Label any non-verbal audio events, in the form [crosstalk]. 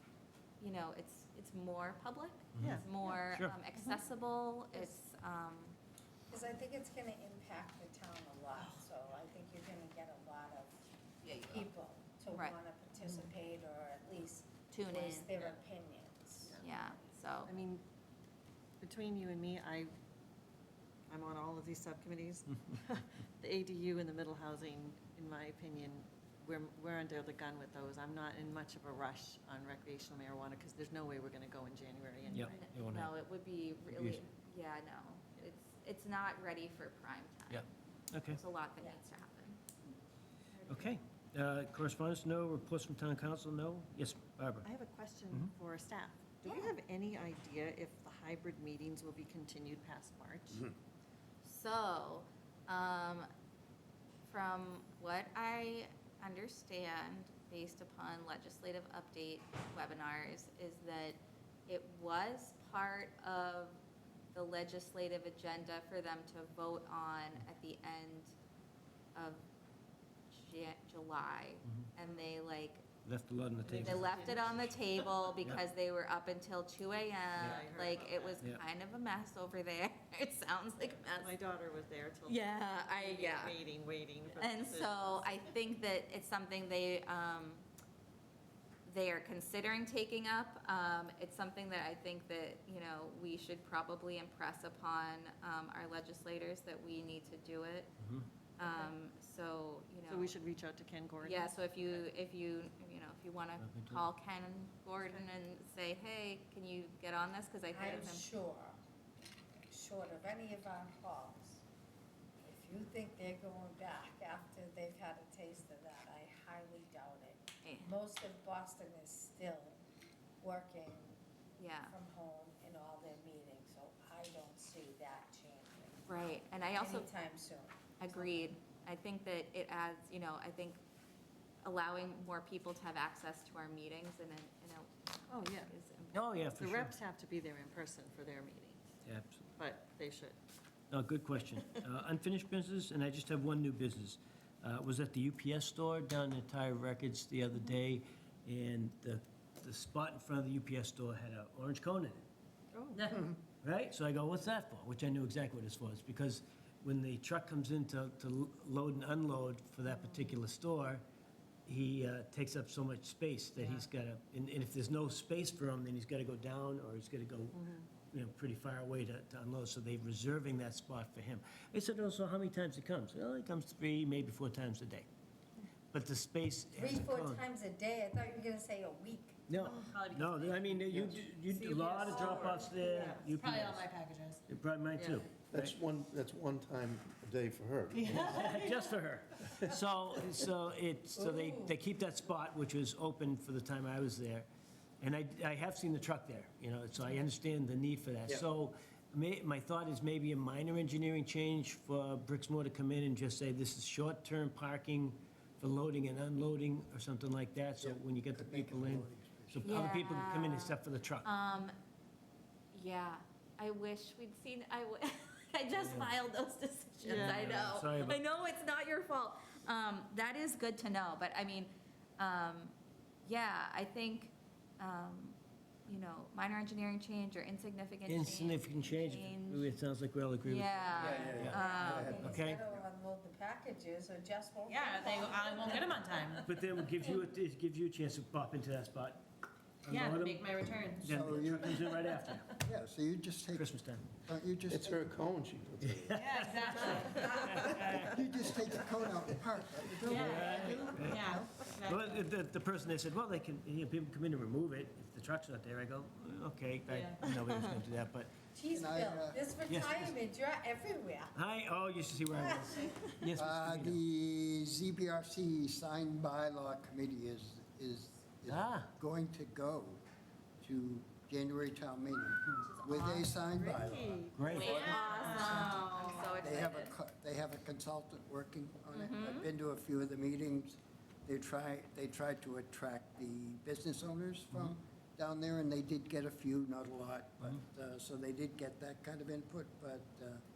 you know, it's, it's more public, Yeah. it's more Sure. Mm-hmm. um, accessible, it's, um, Because I think it's gonna impact the town a lot, Oh. so I think you're gonna get a lot of people to Right. wanna participate or at least tune voice in, their opinions. yeah, so, I mean, between you and me, I, I'm on all of these subcommittees. The ADU and the middle housing, in my opinion, we're, we're under the gun with those. I'm not in much of a rush on recreational marijuana because there's no way we're going to go in January anyway. n- it won't no, it would be really, yeah, no, it's, it's not ready for prime time. Yeah. Okay, There's a lot that Yeah. needs to happen. okay. Uh, Correspondence, no. Reports from town council, no. Yes, Barbara? I have a question Mhm. for staff. Do we Yeah. have any idea if the hybrid meetings will be continued past [laughs] March? So, um, from what I understand, based upon legislative update webinars, is that it was part of the legislative agenda for them to vote on at the end of Ja- July. And they like, Mm-hmm. Left a lot on the they table. left it on the table because they were up until two AM. I heard Like, about it was that. Yeah. kind of a mess over there. [laughs] It sounds like a mess. My daughter was there till. Yeah, I, yeah. Waiting, waiting. for And the- so I think that it's something they, um, they are considering taking up. Um, it's something that I think that, you know, we should probably impress upon, um, our legislators that we need to do it. Mhm. Um, so, you know. So we should reach out to Ken Gordon? Yeah, so if you, if you, you know, if you want Nothing to to it. call Ken Gordon and say, hey, can you get on this? Because I think I'm it's im- sure, short of any of our calls, if you think they're going back after they've had a taste of that, I highly doubt eh, it. Most of Boston is still working yeah, from home in all their meetings, so I don't see that changing right. And I also anytime soon. Agreed. I think that it adds, you know, I think allowing more people to have access to our meetings and, then, you know, Oh, yeah. is important. Oh, yeah, for The sure. reps have to be there in person for their meetings, Absolutely. but they should. No, good question. Uh, Unfinished business, and I just have one new business. Uh, Was at the UPS store down in Tire Records the other day, and the, the spot in front of the UPS store had an orange cone in it. [laughs] right? So I go, what's that for? Which I knew exactly what it's for. It's because when the truck comes in to, to load and unload for that particular store, he uh, takes up so much space that he's got to, and, and if there's no space for him, then he's got to go down or he's got to go, you know, pretty far away to, to unload. So they're reserving that spot for him. I said, oh, so how many times he comes? Well, he comes three, maybe four times a day. But the space. has Three, a four cone. times a day, I thought you were gonna say a week. No, no, I mean, you, you, a lot of drop-offs there. UPS. Probably all my packages. It brought mine too. That's one, that's one time a day for her. [laughs] Just for her. So, so it, so they, they keep that spot, which was open for the time I was there. And I, I have seen the truck there, you know, so I understand the need for that. Yeah. So may, my thought is maybe a minor engineering change for Brixmore to come in and just say, this is short-term parking for loading and unloading or something like that, so Yeah. when you get the people in, so other people can come in except for the truck. Um, yeah, I wish we'd seen, I, w- [laughs] I just Yeah. filed those decisions, Yeah. I Yeah, sorry know. about- I know it's not your fault. Um, that is good to know, but I mean, um, yeah, I think, um, you know, minor engineering change or insignificant change. Insignificant change, it sounds like we all agree with that. Yeah. Um, Okay. Instead of unload the packages or just won't. Yeah, they, I won't get them on time. But then it gives you, a- it gives you a chance to pop into that spot. Yeah, unload 'em, make my [laughs] returns. Then So the you- truck comes in right after, Yeah, so you just take, Christmas time. don't you just, It's her cone, she puts it in. Yeah, [laughs] exactly. you just take the cone out and park at the door. Yeah, yeah. exactly. Well, the- the, the person, they said, well, they can, you know, people come in and remove it, if the truck's not there, I go, okay, I, Yeah. nobody was gonna do that, but, Geez, And I, Bill, uh, this yes. retirement, you're everywhere. hi, oh, you should see [laughs] where I was. Yes, Uh, Mr. Vito. The ZBRC signed bylaw committee is, is is Ah. going to go to January town meeting with a signed bylaw. Great, Awesome, I'm so They excited. have a, co- they have a consultant working on it. I've been to a few of the meetings. They try, they tried to attract the business owners from down there, and they did get a few, not a lot, but, uh, so they did get that kind of input, but, uh,